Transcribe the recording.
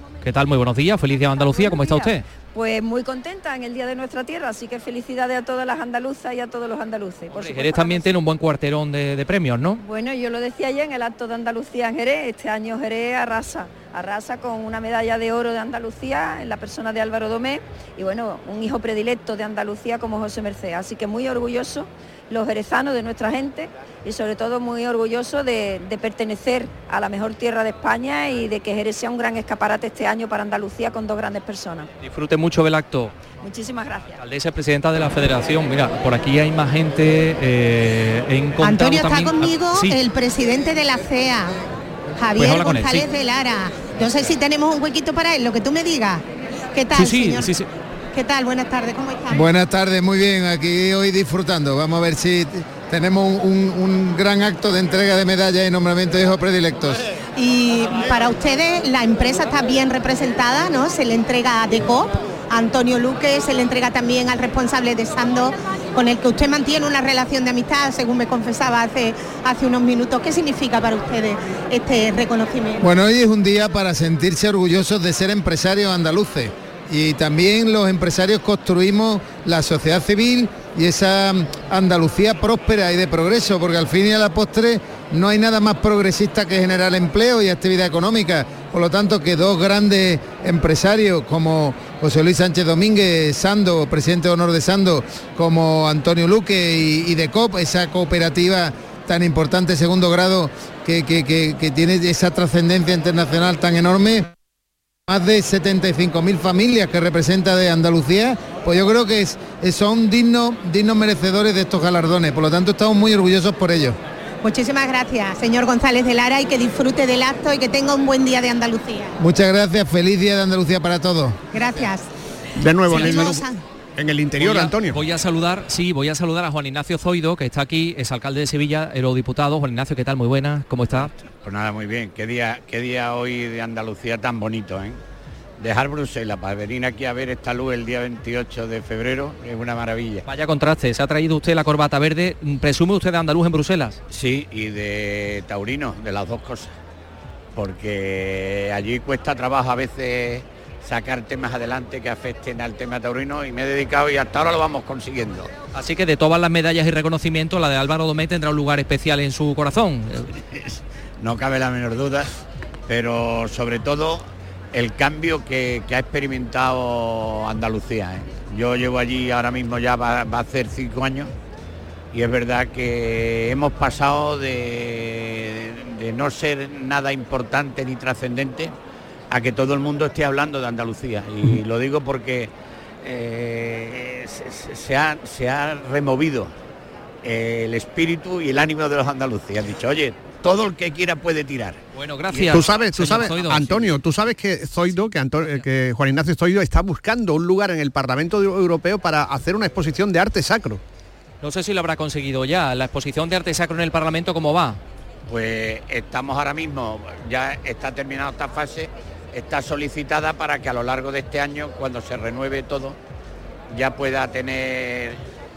¿qué tal? Muy buenos días, feliz día de Andalucía, ¿cómo está usted? Pues muy contenta en el Día de nuestra tierra, así que felicidades a todas las andaluzas y a todos los andaluces. Por Jerez también tiene un buen cuarterón de, premios, ¿no? Bueno, yo lo decía ya en el acto de Andalucía en Jerez, este año Jerez arrasa, arrasa con una medalla de oro de Andalucía en la persona de Álvaro Domé y bueno, un hijo predilecto de Andalucía como José Merced, así que muy orgulloso los jerezanos de nuestra gente y sobre todo muy orgulloso de, pertenecer a la mejor tierra de España y de que Jerez sea un gran escaparate este año para Andalucía con dos grandes personas. Disfrute mucho del acto. Muchísimas gracias. Alcaldesa presidenta de la Federación. Mira, por aquí hay más gente. Eh, Antonio está conmigo el presidente de la CEA, Javier pues González de Lara. No sé si tenemos un huequito para él, lo que tú me digas. ¿Qué tal, sí, Sí, sí. ¿Qué tal? Buenas tardes, ¿cómo están? Buenas tardes, muy bien, aquí hoy disfrutando. Vamos a ver si tenemos un, gran acto de entrega de medallas y nombramiento de hijos predilectos. Y para ustedes la empresa está bien representada, ¿no? Se le entrega a Decop, Antonio Luque, se le entrega también al responsable de Sando, con el que usted mantiene una relación de amistad, según me confesaba hace, hace unos minutos. ¿Qué significa para ustedes este reconocimiento? Bueno, hoy es un día para sentirse orgullosos de ser empresarios andaluces y también los empresarios construimos la sociedad civil y esa Andalucía próspera y de progreso, porque al fin y a la postre no hay nada más progresista que generar empleo y actividad económica. Por lo tanto, que dos grandes empresarios como José Luis Sánchez Domínguez, Sando, presidente de honor de Sando, como Antonio Luque y, de COP, esa cooperativa tan importante, segundo grado, que, que tiene esa trascendencia internacional tan enorme, más de 75.000 familias que representa de Andalucía, pues yo creo que son dignos, dignos merecedores de estos galardones. Por lo tanto, estamos muy orgullosos por ello. Muchísimas gracias, señor González de Lara, y que disfrute del acto y que tenga un buen día de Andalucía. Muchas gracias, feliz día de Andalucía para todos. Gracias. De nuevo, en el interior, Antonio. Voy a saludar, sí, voy a saludar a Juan Ignacio Zoido, que está aquí, es alcalde de Sevilla, eurodiputado. Juan Ignacio, ¿qué tal? Muy buena, ¿cómo está? Pues nada, muy bien. Qué día, qué día hoy de Andalucía tan bonito, ¿eh? Dejar Bruselas para venir aquí a ver esta luz el día 28 de febrero es una maravilla. Vaya contraste, se ha traído usted la corbata verde, ¿presume usted de andaluz en Bruselas? Sí, y de taurino, de las dos cosas. Porque allí cuesta trabajo a veces sacar temas adelante que afecten al tema taurino y me he dedicado y hasta ahora lo vamos consiguiendo. Así que de todas las medallas y reconocimientos, la de Álvaro Domé tendrá un lugar especial en su corazón. no cabe la menor duda, pero sobre todo el cambio que, ha experimentado Andalucía. ¿eh? Yo llevo allí ahora mismo ya va, a hacer cinco años y es verdad que hemos pasado de, no ser nada importante ni trascendente a que todo el mundo esté hablando de Andalucía. Y lo digo porque eh, se, ha, removido el espíritu y el ánimo de los andaluces. Han dicho, oye, todo el que quiera puede tirar. Bueno, gracias. Tú sabes, tú sabes, Zoido. Antonio, tú sabes que Zoido, que, Anto- eh, que Juan Ignacio Zoido está buscando un lugar en el Parlamento Europeo para hacer una exposición de arte sacro. No sé si lo habrá conseguido ya. La exposición de arte sacro en el Parlamento, ¿cómo va? Pues estamos ahora mismo, ya está terminada esta fase, está solicitada para que a lo largo de este año, cuando se renueve todo, ya pueda tener...